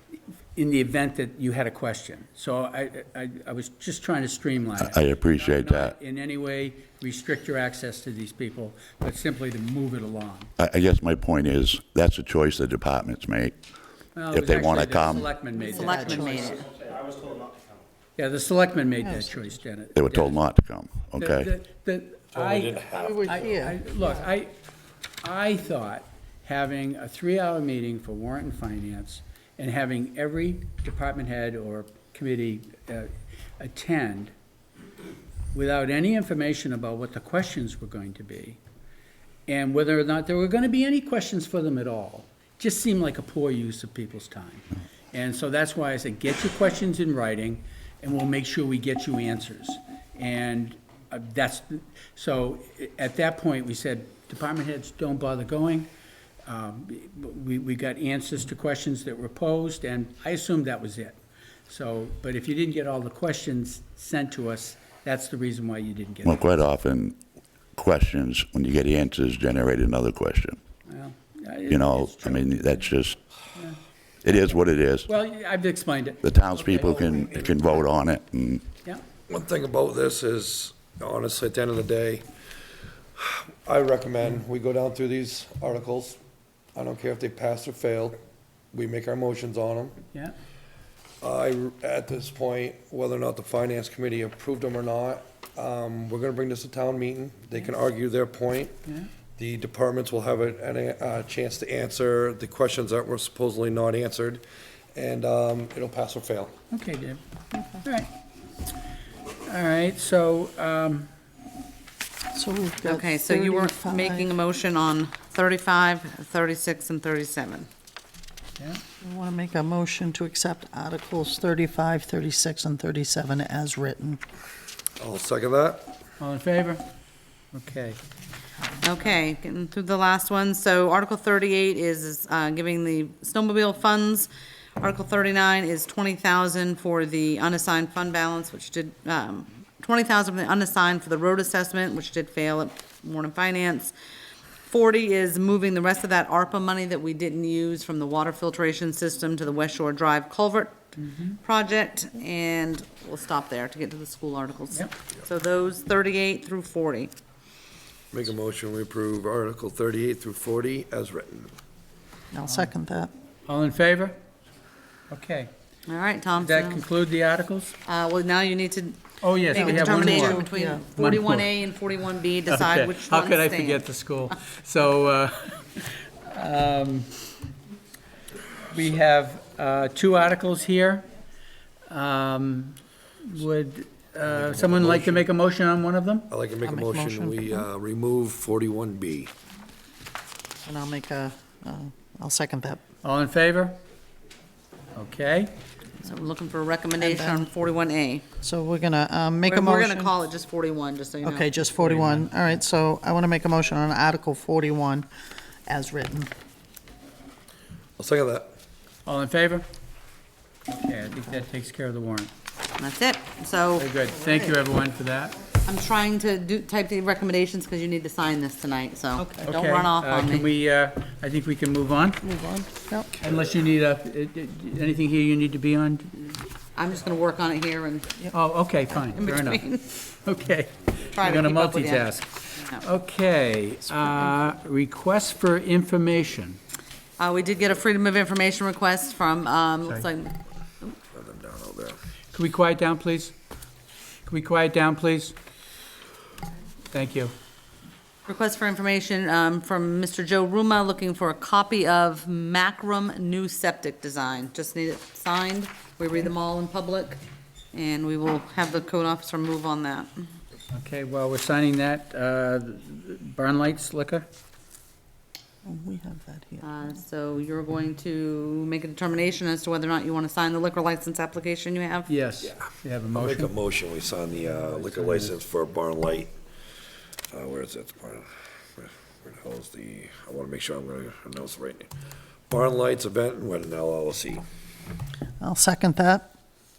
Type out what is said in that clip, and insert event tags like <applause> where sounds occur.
in the event that you had a question. So I, I, I was just trying to streamline it. I appreciate Not- not that. In any way restrict your access to these people, but simply to move it along. I, I guess my point is, that's a choice the departments make. Well, it If was they wanna actually the come. Selectmen made that Selectmen choice. made it. Yeah, the selectmen made that choice, Janet. They were told not to come, The- okay? the- the- I, We were I- here. I- Look, I, I thought having a three-hour meeting for warrant and finance and having every department head or committee uh, attend without any information about what the questions were going to be and whether or not there were going to be any questions for them at all, just seemed like a poor use of people's time. And so that's why I said, get your questions in writing, and we'll make sure we get you answers. And uh, that's, so at that point, we said, department heads, don't bother going. Um, We, we got answers to questions that were posed, and I assumed that was it. So, but if you didn't get all the questions sent to us, that's the reason why you didn't get Well, it. quite often, questions, when you get answers, generate another question. Well, You know, it's I true. mean, that's just, it is what it is. Well, I've explained it. The townspeople can, can vote on it, and Yeah, One thing about this is, honestly, at the end of the day, I recommend we go down through these articles. I don't care if they passed or failed. We make our motions on them. yeah, I, at this point, whether or not the finance committee approved them or not, um, we're gonna bring this to town meeting. They can argue their point. Yeah. The departments will have a, a, uh chance to answer the questions that were supposedly not answered, and, um, it'll pass or fail. okay, Deb. All right. All right, so, um, So we've got Okay, so you were making a motion on 35, 36, and 37. yeah, I want to make a motion to accept Articles 35, 36, and 37 as written. I'll second that. all in favor? Okay, Okay, getting through the last one. So Article 38 is uh, giving the snowmobile funds. Article 39 is 20,000 for the unassigned fund balance, which did, um, 20,000 for the unassigned for the road assessment, which did fail at Warren Finance. 40 is moving the rest of that ARPA money that we didn't use from the water filtration system to the West Shore Drive culvert Mm-hmm. project. And we'll stop there to get to the school articles. Yep. So those 38 through 40. Make a motion, we approve Article thirty-eight through forty as written. I'll second that. all in favor? Okay, All right, Does Tom, that so, conclude the articles? uh, well, now you need to Oh, yes, make we a have one determination more. Yeah. between One more. forty-one A and forty-one B, Okay, decide which How one could I forget stands. the school? So, uh, <laughs> um, we have uh, two articles here. Um, Would uh, someone like to make a motion on one of them? I'd like to make a I'll make a motion, motion. we uh, remove forty-one B. And I'll make a, uh, I'll second that. All in favor? Okay, So I'm looking for a recommendation on forty-one A. So we're going to make a We're motion. gonna call it just forty-one, just so you know. Okay, just 41. All right, so I want to make a motion on Article 41 as written. I'll second that. all in favor? Okay, I think that takes care of the warrant. That's it. So Very good. Thank you, everyone, for that. I'm trying to do, type the recommendations, because you need to sign this tonight, so don't Okay, run off uh, on Can me. we, uh, I think we can move on, Move on. Yep. unless you need a, uh, anything here you need to be on? I'm just gonna work on it here and Oh, okay, fine, in fair enough. between. <laughs> Okay. Try to We're keep gonna up with you. multitask. No. Okay, uh, request for information. Uh, we did get a freedom of information request from, um, looks like, Sorry. Can we quiet down, please? Can we quiet down, please? Thank you. Request for information um, from Mr. Joe Ruma, looking for a copy of Macrum New Septic Design. Just need it signed. We read them all in public, and we will have the code officer move on that. Okay, while we're signing that, uh, Barn Lights Liquor? Oh, We have that here. Uh, So you're going to make a determination as to whether or not you want to sign the liquor license application you have? Yes. You have a I'll make a motion? motion, we sign the uh, liquor license for Barn Light. Uh, Where is it? Barn- Where where the hell is the, I want to make sure I'm going to announce the right name. Barn Lights Event and Wedding LLC. I'll second that.